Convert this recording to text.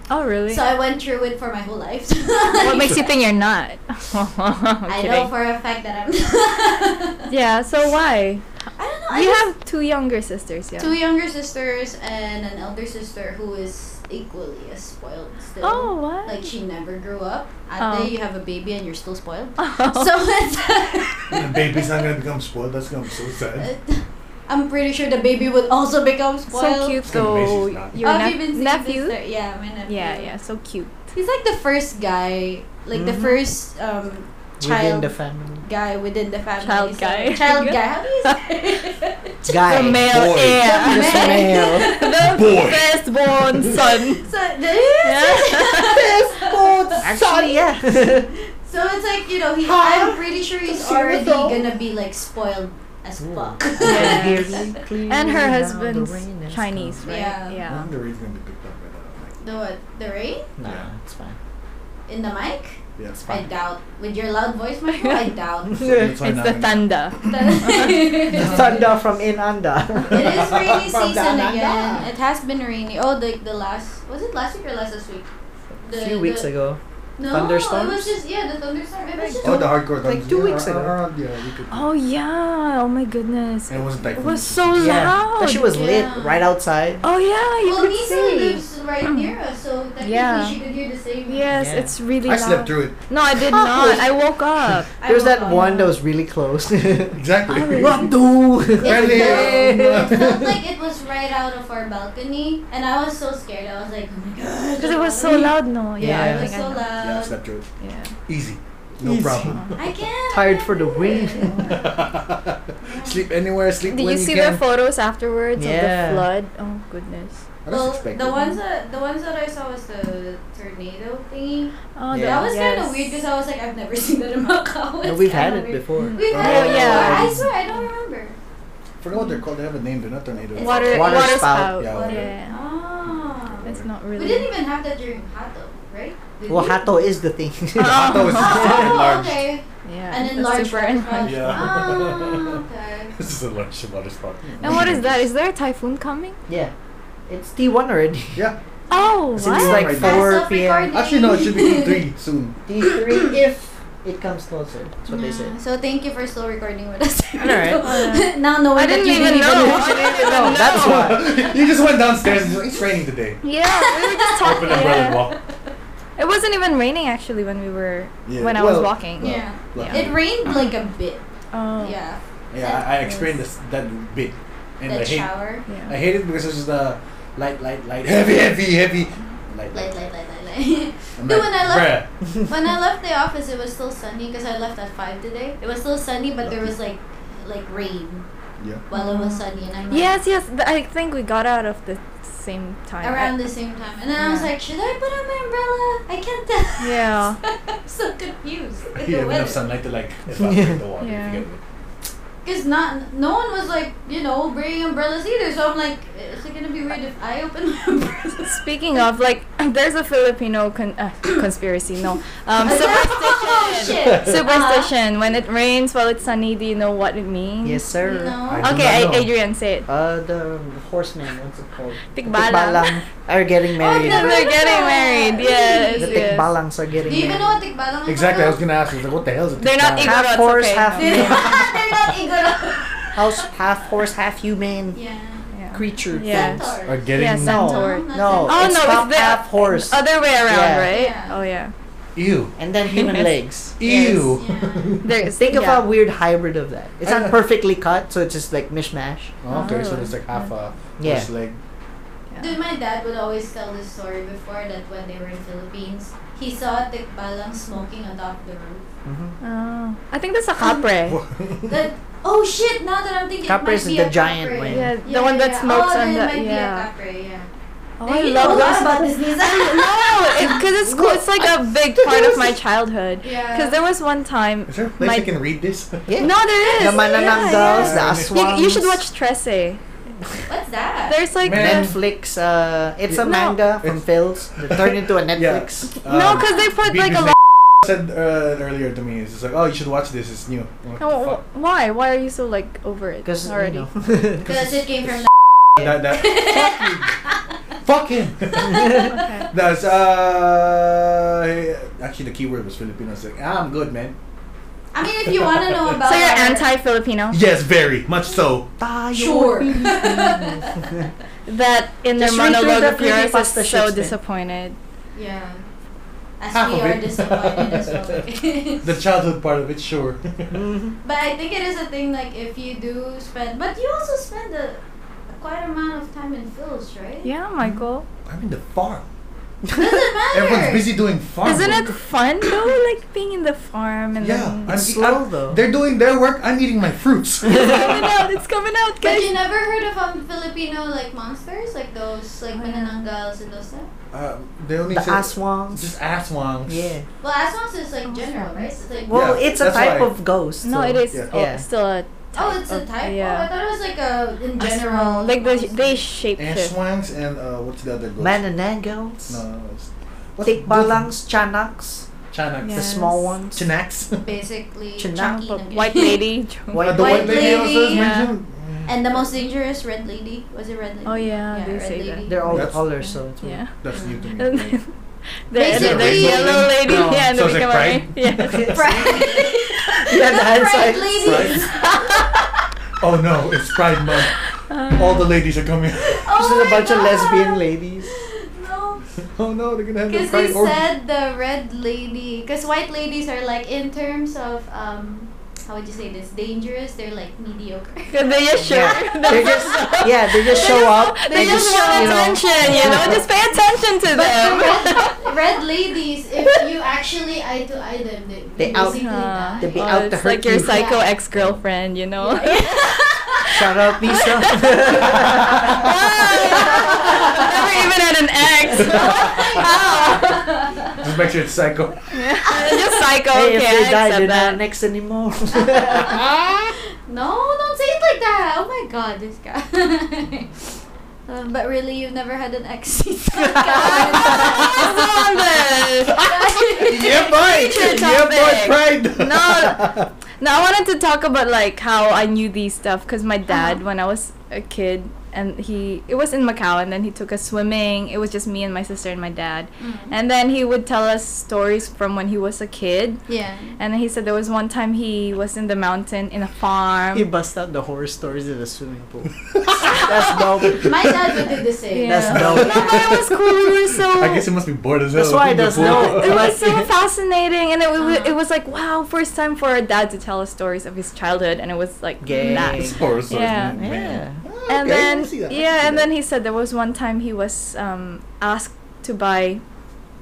Oh, really? so I went through it for my whole life. what makes you think you're not? I'm I kidding. know for a fact that I'm. I yeah. So why? don't know. I You just- have two younger sisters. Yeah. two younger sisters and an elder sister who is equally as spoiled still. Oh, what? Like she never grew up. Ate, Oh. you have a baby and you're still spoiled. Oh. So it's the baby's not gonna become spoiled. That's gonna be so sad. Uh, I'm pretty sure the baby would also become So spoiled. cute It's gonna be though. amazing, not- Your oh, have nep- you been seeing nephew. This, there? yeah, my nephew. Yeah, yeah. So cute. He's like the first guy, like the Mm-hmm. Mhm. first um, Within child the family. guy within the family. Child so- guy. Child guy. How do you say? Guy. the male boy. heir. Just man. male. the Boy. firstborn son. so, yeah. Actually, yeah. So it's like you know he. Huh? I'm pretty sure he's Zero already though. gonna be like spoiled as Ooh. fuck. Yeah. And And her husband's Chinese, right? Yeah. I wonder if he's gonna be picked up by that. the what? The rain Nah, Yeah. it's fine. in the mic? Yeah, it's I fine. doubt. With your loud voice, Michael, I doubt. So that's why It's not the gonna- thunder. it Thunder from in under. is rainy From season Dananda. again. It has been rainy. Oh, the, the last. Was it last week or last this week? A The- few weeks the- ago. No, it was thunderstorms? just yeah, the thunderstorm. It was just Oh, the hardcore Like thunder. two Yeah, weeks ago. around- yeah, we could- Oh yeah! Oh my goodness! And it wasn't It typhoon. was so just- loud. That she was Yeah. lit right outside. Oh yeah, you well, could Lisa see. lives right near us, so technically Yeah. she could hear the same. Yes, Yeah. it's really. I loud. slept through it. No, I did Oh. not. I woke up. I There's woke that up. one that was really close. Exactly. Oh, what do? Really? It felt like it was right out of our balcony, and I was so scared. I was like, oh my god. Because it was so loud. No, yeah, Yeah. I It was think I so know. Yeah, I loud. slept through it. Yeah. Easy. No Easy. problem. I can't. Tired for the wind. sleep anywhere, sleep Did when you see can. the photos afterwards Yeah. of the flood? Oh goodness. I Well, was expecting. the ones that the ones that I saw was the tornado thingy. Oh, Yeah. That was kind yes. of weird because I was like, I've never seen that in Macau. No, It's we've had kinda it weird. before. We've Oh, had it before. yeah. I swear, I don't remember. forgot what they're called. They have a name. They're not tornadoes. It's- Water, Water water, spout. spout. Oh, Yeah, Yeah. water. Ah. That's not really. We didn't even have that during Hato, right? Did Well, we? Hato is the thing. Oh. Hato is just Oh, oh, enlarged. okay. Yeah. And then that's large super water enlarged. spout. Yeah. Ah, okay. This is a large water spot. And what is that? Is there a typhoon coming? yeah. It's T1 already. Yeah. Oh, It's what? like like Right now. 4 Stop p.m. recording. Actually, no. It should be three soon. T3 if it comes closer. That's what they say. Yeah, Ah, So thank you for still recording with us. Alright. Alright. now knowing I that didn't you even know. I know. didn't even No, know. that's why. you just went downstairs and just, it's raining today. Yeah, we were just talking. Open umbrella and yeah. walk. It wasn't even raining actually when we were Yeah. when I was Well, walking. well. Yeah. Lucky. It rained like a bit. Oh. Yeah. Yeah, I, I experienced this, that bit, and I that hate. shower. I Yeah. hate it because it's just a light, light, light, heavy, heavy, heavy. Light, Light, light, light, light, I'm Dude, like, when I left- "Bruh." light. when I left the office, it was still sunny because I left at five today. It was still sunny, but there was like like rain Yeah. while it was sunny, and I'm like, Yes, yes. th- I think we got out of the same time. around the same time. And then I was Yeah. like, should I put on my umbrella? I can't tell. Yeah. I'm so confused. with You the have enough weather. Oh sunlight to like evaporate the water. Yeah. If you get it. Cause not no one was like you know bringing umbrellas either. So I'm like, is it gonna be weird if I open my umbrella? Speaking of, like, there's a Filipino con- uh, conspiracy. No, um, Oh, superstition. shit. superstition. When it rains while it's sunny, do you know what it means? Yes, Uh-huh. sir. No. I do Okay, not I- know. Adrian, say it. Uh, the horseman, what's it called? Tikbalang. Tikbalang are getting married. never- They're getting married. Yes. the yes. Tikbalangs are getting Do you even know married. what tikbalang is? Exactly, I was Michael? gonna ask. I was like, what the hell is it? They're not Tikbalang? Igor, Half it's horse, okay. half They're man. not igoro. House, half horse, half human Yeah. Yeah. creature. Yeah. thing. Are getting Yes, No, Centaur. no. Oh it's no, half, it's the half horse. other way around, Yeah. right? Yeah. Oh yeah. ew, and then human Yes. legs. ew. There's, Think yeah. Uh-huh. of a weird hybrid of that. It's Okay. not perfectly cut, so it's just like mishmash. Oh, okay, so Oh. it's like half a Yeah. horse leg. Dude, my dad would always tell this story before that when they were in Philippines, he saw a tikbalang smoking atop the roof. Mm-hmm. Oh, I think that's a capre. That oh shit! Now that I'm thinking, it Capre might is be a the giant capre. one. Yeah, the one that yeah. smokes oh, on then it the- might yeah. Be a capre, yeah. Oh, Then I you know love a lot those. about this, Nisa. No, because it's cool. It's like a big part of my childhood. Yeah. Because there was one time. Is there a place My- I can read this? Yeah. No, there is. the Mananang Dolls, the yeah. Aswang. You, you should watch Tresse. What's that? There's like Man. the- Netflix. Uh, it's a No. manga from Phil's. They turned into a Netflix. no, Um, because they put like a lot. said uh, earlier to me, it's just like, oh, you should watch this. It's new. I'm like, No, "Fuck." wh- why? Why are you so like over it Because already? You know. Because it came from That, that, fuck you. Fuck him. okay. That's uh. Actually, the keyword was Filipino. It's like, "Ah, I'm good, man. I mean, if you want to know about So you're our- anti-Filipino. Yes, very much so. Tayo Sure. Pilipino. That inner Just read through monologue the of yours is creepypasta shits so then. disappointed. Yeah. As Half we of are it. disappointed as well. The childhood part of it, sure. Mhm. but I think it is a thing like if you do spend, but you also spend a, a quite amount of time in Phils, right? Yeah, Michael. I'm in the farm. Doesn't matter. Everyone's busy doing farm. Isn't work. it fun though? Like being in the farm and Yeah, then. I'm, It's slow, I'm- though. They're doing their work. I'm eating my fruits. it's coming out. It's coming out, But guys. you never heard of um, Filipino like monsters, like those Oh, like mananangals and those stuff. uh, they only The said- Aswangs. Just aswangs. Yeah. Well, aswangs is like general, right? It's like Well, Yeah, it's a that's type why- of ghost. No, so- it is Yeah. oh, Yeah. still a. oh, it's of- a type. Oh, I Yeah. thought it was like a in As well, general. Like the, monster. they shapeshift. Aswangs and uh, what's the other ghost? Mananangals, No, it's- what's- Tikbalangs, Chanaks, Chanax. The Yes. small ones. Chanax. Basically, Chinang, Chucky But na- White lady. Uh, White the white White lady, also is lady. Yeah. mentioned. And the most dangerous red lady was it red lady? Oh, yeah, they red say that. lady. They're all That's- colors, so it's Yeah. That's new to me. And Like, then there's Basically- there's yellow lady. No. Yeah, and So then it's like we come pride? out. Yeah. Yeah, the the hindsight. pride ladies. oh no, it's Pride Month. Uh, All the ladies are coming. This Oh is a my bunch of God. lesbian ladies. No, oh no, they're gonna have a because they Pride orgy. said the red lady. Because white ladies are like in terms of um, how would you say this? Dangerous. They're like mediocre. They just show. Yeah. They just, yeah, they just show up. They just want you know, attention, you know. Just pay attention to But the them. red, red ladies, if you actually eye to eye them, they, They out- basically Uh, die. They be oh, out it's to hurt like your you. psycho Yeah. ex girlfriend, you know. Shout out Lisa. Never even had an ex. Wow. Just make sure it's psycho. just psycho. hey, okay, if I they die, they're accept that. not next anymore. No, don't say it like that. Oh my god, this guy. Um, but really, you've never had an ex. yeah, boy. Future Yeah, boy. topic. Pride. No. Now I wanted to talk about like how I knew these stuff because my dad Uh-huh. when I was a kid and he it was in Macau and then he took us swimming. It was just me and my sister and my dad. And then he would tell us stories from when he was a kid. yeah. And then he said there was one time he was in the mountain in a farm. you bust out the horror stories in the swimming pool. That's dope. My dad would do the same. That's Yeah. dope. No, but it was cool. So I guess it must be bored as hell. That's why in the there's pool. no- it was so fascinating, and it, wa- Uh-huh. it was like wow, first time for a dad to tell us stories of his childhood, and it was like Gay. It's that. horror stories, Yeah. man. And Okay, I then see that, I see yeah, and that. then he said there was one time he was um, asked to buy